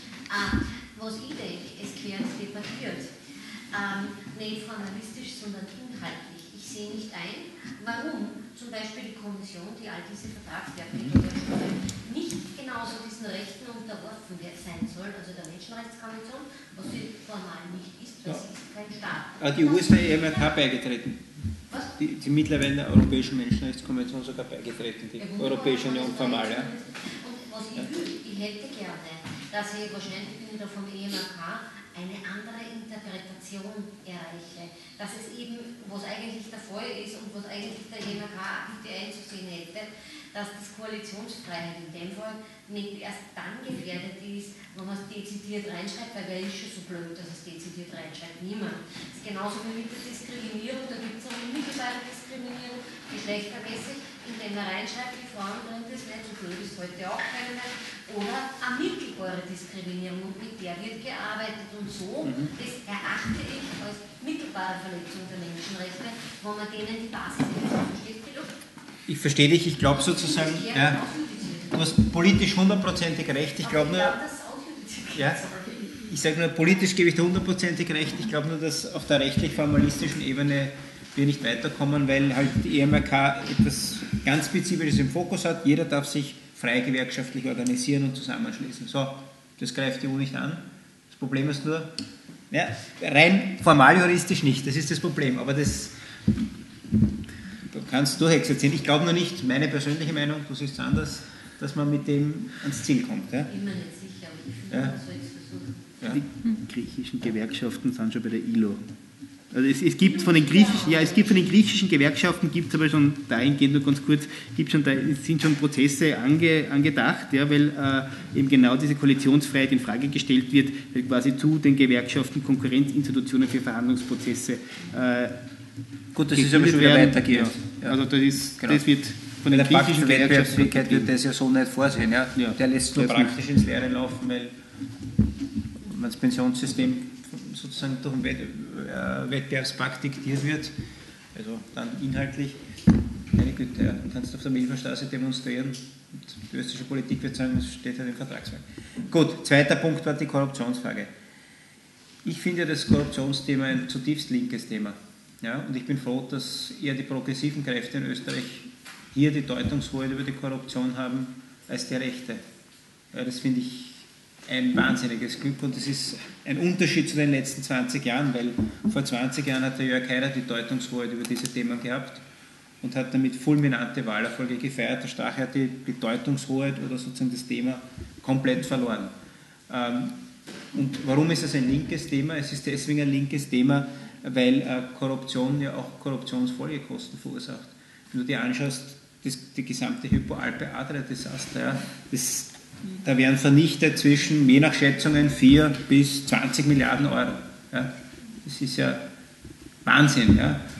Äh, was ich denke, es kehrt debattiert. Ähm, nicht formalistisch, sondern inhaltlich. Ich sehe nicht ein, warum zum Beispiel die Kommission, die all diese Vertragswerke nicht genauso diesen Rechten unterworfen sein soll, also der Menschenrechtskonvention, was sie formal nicht ist, weil ja. sie ist kein Staat. Ah, die EU ist der EMRK beigetreten. Was? Die, die mittlerweile der Europäischen Menschenrechtskonvention sogar beigetreten, die ja, Europäische Union formal. Ja. Und was ich will, ich hätte gerne, dass ich wahrscheinlich bin da vom EMRK eine andere Interpretation erreiche dass es eben, was eigentlich der Fall ist und was eigentlich der JMK bitte einzusehen hätte, dass das Koalitionsfreiheit in dem Fall nicht erst dann gefährdet ist, wenn man es dezidiert reinschreibt, weil wer ist schon so blöd, dass es dezidiert reinschreibt? Niemand. Das ist genauso wie mit der Diskriminierung, da gibt es eine unmittelbare Diskriminierung, geschlechtermäßig, indem man reinschreibt, wie Frauen drin ist, nicht so blöd ist heute auch keine mehr, oder eine mittelbare Diskriminierung und mit der wird gearbeitet und so, mhm. das erachte ich als mittelbare Verletzung der Menschenrechte, wo man denen die Basis nicht versteht. Ich verstehe dich, ich glaube sozusagen, ja, du hast politisch hundertprozentig recht, ich glaube nur, ja, ich sage nur, politisch gebe ich dir hundertprozentig recht, ich glaube nur, dass auf der rechtlich-formalistischen Ebene wir nicht weiterkommen, weil halt die EMRK etwas ganz Spezifisches im Fokus hat, jeder darf sich frei gewerkschaftlich organisieren und zusammenschließen. So, das greift die EU nicht an. Das Problem ist nur, ja, rein formal juristisch nicht, das ist das Problem. Aber das du kannst durchexerzieren. Ich glaube nur nicht, meine persönliche Meinung, du siehst es anders, dass man mit dem ans Ziel kommt. Ja? Ich bin mir nicht sicher, aber ich finde, ja. man soll es versuchen. Ja. Die griechischen Gewerkschaften sind schon bei der ILO. Also es, es, gibt von den griechischen, ja, es gibt von den griechischen Gewerkschaften gibt es aber schon dahingehend nur ganz kurz, gibt schon, da sind schon Prozesse ange, angedacht, ja, weil äh, eben genau diese Koalitionsfreiheit in Frage gestellt wird, weil quasi zu den Gewerkschaften Konkurrenzinstitutionen für Verhandlungsprozesse äh, Gut, das ist aber schon wieder weitergehend. Ja. Also das, ist, genau. das wird von der griechischen Wettbewerbsfähigkeit wird das ja so nicht vorsehen. Ja? ja der lässt nur praktisch ins Leere laufen, weil das Pensionssystem sozusagen durch den äh, Wettbewerbspakt diktiert wird, also dann inhaltlich eine Güte, ja. du kannst auf der Milferstraße demonstrieren und die österreichische Politik wird sagen, es steht halt im Vertragswerk. Gut, zweiter Punkt war die Korruptionsfrage. Ich finde das Korruptionsthema ein zutiefst linkes Thema. Ja, und ich bin froh, dass eher die progressiven Kräfte in Österreich hier die Deutungshoheit über die Korruption haben als die Rechte. Ja, das finde ich ein wahnsinniges Glück und das ist ein Unterschied zu den letzten 20 Jahren, weil vor 20 Jahren hat der Jörg Haider die Deutungshoheit über diese Themen gehabt und hat damit fulminante Wahlerfolge gefeiert. Der Strache hat die Bedeutungshoheit oder sozusagen das Thema komplett verloren. Ähm, und warum ist es ein linkes Thema? Es ist deswegen ein linkes Thema, weil äh, Korruption ja auch Korruptionsfolgekosten verursacht. Wenn du dir anschaust, das, die gesamte Hypo-Alpe-Adria-Desaster, ja, da werden vernichtet zwischen, je nach Schätzungen, 4 bis 20 Milliarden Euro. Ja. Das ist ja Wahnsinn. Ja.